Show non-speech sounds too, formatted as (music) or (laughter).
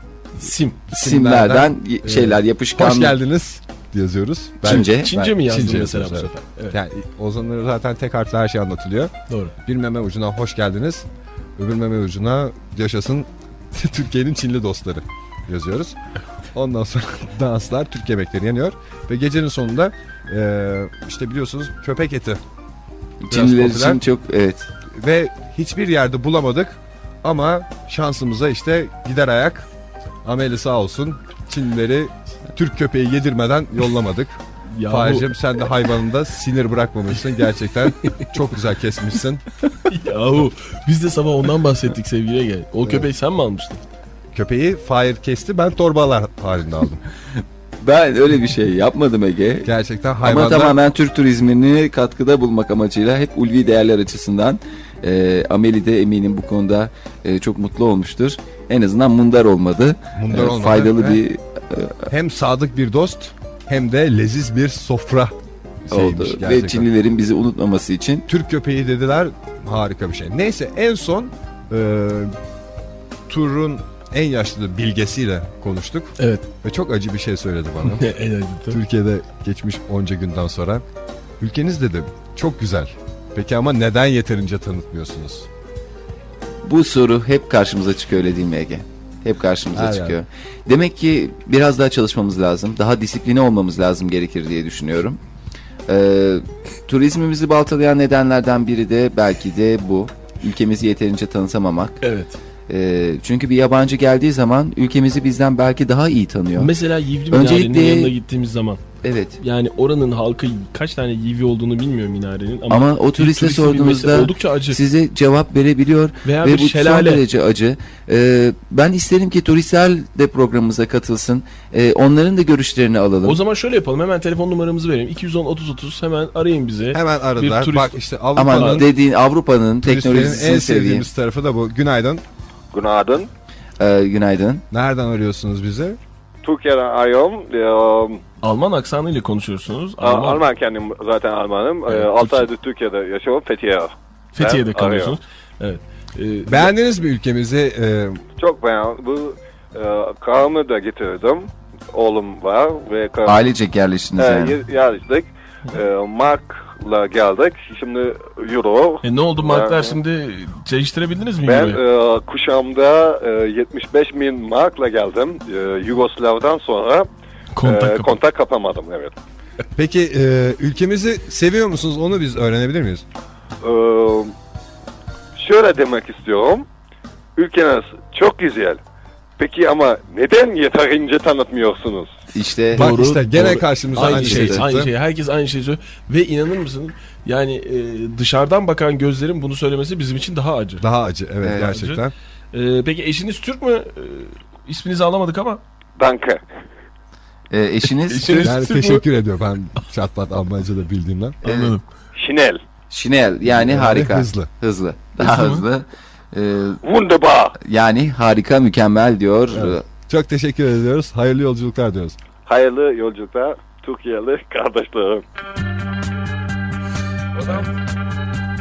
Sim. Simlerden, Simlerden y- şeyler yapışkan. e, hoş geldiniz yazıyoruz. Ben- Çince. Çince mi yazdın Çince mesela bu yazıyoruz, sefer? Evet. Yani Ozan'ın zaten tek harfle her şey anlatılıyor. Doğru. Bir meme ucuna hoş geldiniz. Öbür meme ucuna yaşasın (laughs) Türkiye'nin Çinli dostları yazıyoruz. Ondan sonra (laughs) danslar Türk yemekleri yanıyor. Ve gecenin sonunda eee, işte biliyorsunuz köpek eti. Biraz Çinliler popüler. için çok evet. Ve hiçbir yerde bulamadık. Ama şansımıza işte gider ayak. Ameli sağ olsun. Çinlileri Türk köpeği yedirmeden yollamadık. Ya bu- Fahir'cim sen de hayvanında sinir bırakmamışsın. Gerçekten çok güzel kesmişsin. Yahu biz de sabah ondan bahsettik sevgili Ege. O köpeği sen mi almıştın? Köpeği Fahir kesti ben torbalar halinde (laughs) aldım. Ben öyle bir şey yapmadım Ege. Gerçekten Ama hayvanda tamamen Türk turizmini katkıda bulmak amacıyla hep ulvi değerler açısından e, Ameli de eminim bu konuda e, çok mutlu olmuştur. En azından mundar olmadı. Mundar E, olmadı. Faydalı Ve- bir hem sadık bir dost hem de leziz bir sofra şeymiş oldu. gerçekten. Ve Çinlilerin bizi unutmaması için Türk köpeği dediler harika bir şey. Neyse en son e, turun en yaşlı bilgesiyle konuştuk Evet. ve çok acı bir şey söyledi (laughs) bana. Türkiye'de geçmiş onca günden sonra ülkeniz dedi çok güzel. Peki ama neden yeterince tanıtmıyorsunuz? bu soru hep karşımıza çıkıyor öyle değil mi Ege? Hep karşımıza Her çıkıyor. Demek ki biraz daha çalışmamız lazım. Daha disipline olmamız lazım gerekir diye düşünüyorum. Ee, turizmimizi baltalayan nedenlerden biri de belki de bu. Ülkemizi yeterince tanıtamamak. Evet. Ee, çünkü bir yabancı geldiği zaman ülkemizi bizden belki daha iyi tanıyor. Mesela Yivli Öncelikle- Minare'nin yanına gittiğimiz zaman Evet. yani oranın halkı kaç tane Yivli olduğunu bilmiyor minarenin ama, Ama o bir turiste turistin bilmesi sorduğunuzda oldukça acı. size cevap verebiliyor Veya bir ve bu son şelale derece acı. Ee, ben isterim ki turistler de programımıza katılsın. Ee, onların da görüşlerini alalım. O zaman şöyle yapalım. Hemen telefon numaramızı verelim. 210 30 30 hemen arayın bizi. Hemen aradılar. turist- Bak işte Aman Avrupa'nın dediğin Avrupa'nın turistlerin en teknolojisini seveyim. sevdiğimiz tarafı da bu. Günaydın. Günaydın. Ee, günaydın. Nereden arıyorsunuz bizi? Türkiye'den arıyorum. Ee, Alman aksanıyla konuşuyorsunuz. Alman. Alman. Alman kendim zaten Almanım. Ee, Evet, altı Türkçe. aydır Türkiye'de yaşıyorum. Fethiye. Fethiye'de Ben kalıyorsunuz. Evet. Ee, Beğendiniz mi ülkemizi? Ee, Çok beğendim. Bu e, karımı da getirdim. Oğlum var ve karım. Ailecek yerleştiniz yani. e, yerleştik. E, Mark'la geldik. Şimdi Euro. e, ne oldu marklar Ben- şimdi değiştirebildiniz mi? Ben euroyu? e, kuşağımda e, 75 bin markla geldim. E, Yugoslav'dan sonra Kontak e, kapı. kontak kapamadım evet. peki e, ülkemizi seviyor musunuz? Onu biz öğrenebilir miyiz? Ee, şöyle demek istiyorum. Ülkeniz çok güzel. Peki ama neden yeterince tanıtmıyorsunuz? İşte Bak Doğru, işte gene doğru. karşımıza aynı, aynı, şey, çıktı. aynı şey. Herkes aynı şeyi söylüyor. Ve inanır mısın? Yani e, dışarıdan bakan gözlerin bunu söylemesi bizim için daha acı. Daha acı evet, Ee, Evet. gerçekten. E, peki eşiniz Türk mü? E, isminizi alamadık ama. Danke. e, (laughs) eşiniz Eşiniz Yani Türk mü? teşekkür ediyor ben çatlat Almanca da bildiğimden. Anladım. Şinel. Şinel yani harika. hızlı. Hızlı. Daha Hızlı hızlı. Ee, Wunderbar. yani harika mükemmel diyor. Evet. Çok teşekkür ediyoruz. Hayırlı yolculuklar diyoruz. Hayırlı yolculuklar. Türkiye'li kardeşlerim.